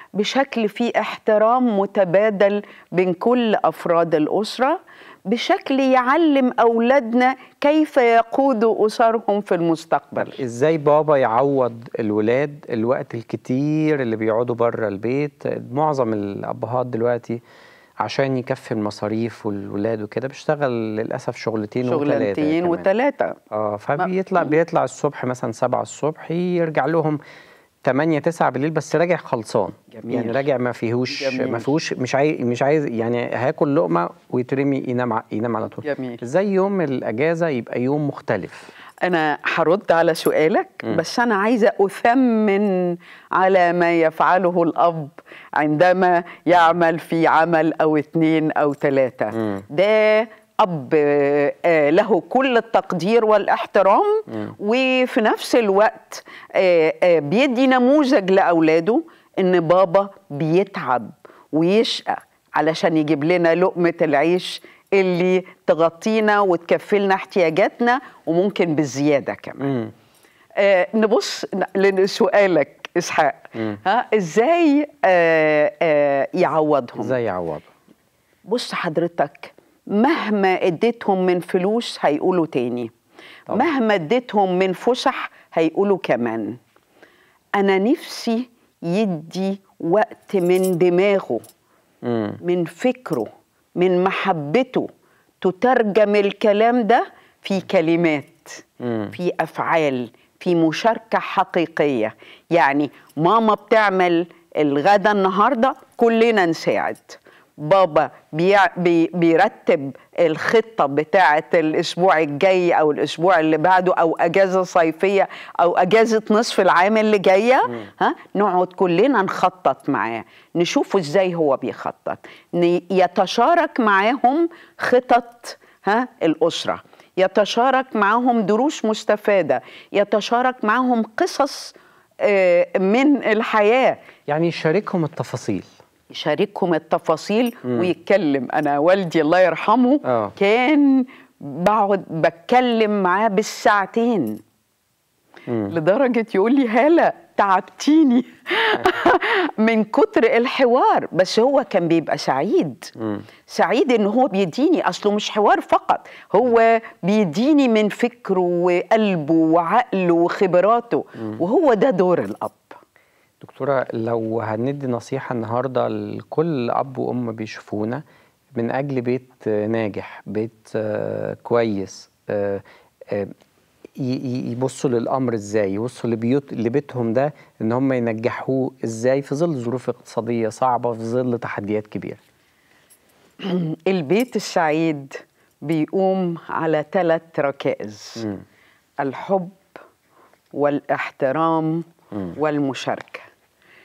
بشكل فيه احترام متبادل بين كل أفراد الأسرة بشكل يعلم أولادنا كيف يقودوا أسرهم في المستقبل إزاي بابا يعوض الولاد الوقت الكتير اللي بيقعدوا بره البيت معظم الأبهات دلوقتي عشان يكفي المصاريف والولاد وكده بيشتغل للأسف شغلتين وثلاثه شغلانتين كمان. وثلاثه آه فبيطلع بيطلع الصبح مثلا 7 الصبح يرجع لهم 8 9 بالليل بس راجع خلصان جميل. يعني راجع ما فيهوش جميل. ما فيهوش مش عايز مش عايز يعني هاكل لقمة ويترمي ينام ينام على طول جميل. إزاي يوم الأجازة يبقى يوم مختلف أنا هرد على سؤالك مم. بس أنا عايزة أثمن على ما يفعله الأب عندما يعمل في عمل أو اتنين أو تلاتة مم. ده أب آه، له كل التقدير والإحترام وفي نفس الوقت آه، آه، بيدي نموذج لأولاده إن بابا بيتعب ويشقى علشان يجيب لنا لقمة العيش اللي تغطينا وتكفلنا احتياجاتنا وممكن بالزيادة كمان. آه نبص لسؤالك إسحاق. مم. ها إزاي آه آه يعوضهم؟ إزاي يعوض بص حضرتك مهما اديتهم من فلوس هيقولوا تاني. طبعا. مهما اديتهم من فسح هيقولوا كمان. أنا نفسي يدي وقت من دماغه امم من فكره من محبته تترجم الكلام ده في كلمات مم. في أفعال في مشاركة حقيقية. يعني ماما بتعمل الغدا النهارده كلنا نساعد. بابا بيع بي بيرتب الخطة بتاعه الأسبوع الجاي أو الأسبوع اللي بعده أو أجازة صيفية أو أجازة نصف العام اللي جاية ها؟ نقعد كلنا نخطط معاه نشوف إزاي هو بيخطط يتشارك معاهم خطط ها؟ الأسرة يتشارك معاهم دروس مستفادة يتشارك معاهم قصص آه، من الحياة. يعني يشاركهم التفاصيل. يشاركهم التفاصيل ويتكلم. أنا والدي الله يرحمه آه. كان بقعد بتكلم معاه بالساعتين. مم. لدرجة يقول لي هالة تعبتيني. من كتر الحوار. بس هو كان بيبقى سعيد. مم. سعيد إن هو بيديني. أصله مش حوار فقط. هو بيديني من فكره وقلبه وعقله وخبراته. وهو ده دور الأب. دكتورة لو هندي نصيحة النهاردة لكل أب وأم بيشوفونا من أجل بيت ناجح بيت آه، كويس آه، آه، يبصوا للأمر إزاي يبصوا لبيوت لبيتهم ده إن هم ينجحوه إزاي في ظل ظروف اقتصادية صعبة في ظل تحديات كبيرة البيت السعيد بيقوم على ثلاث ركائز. الحب والإحترام. والمشاركة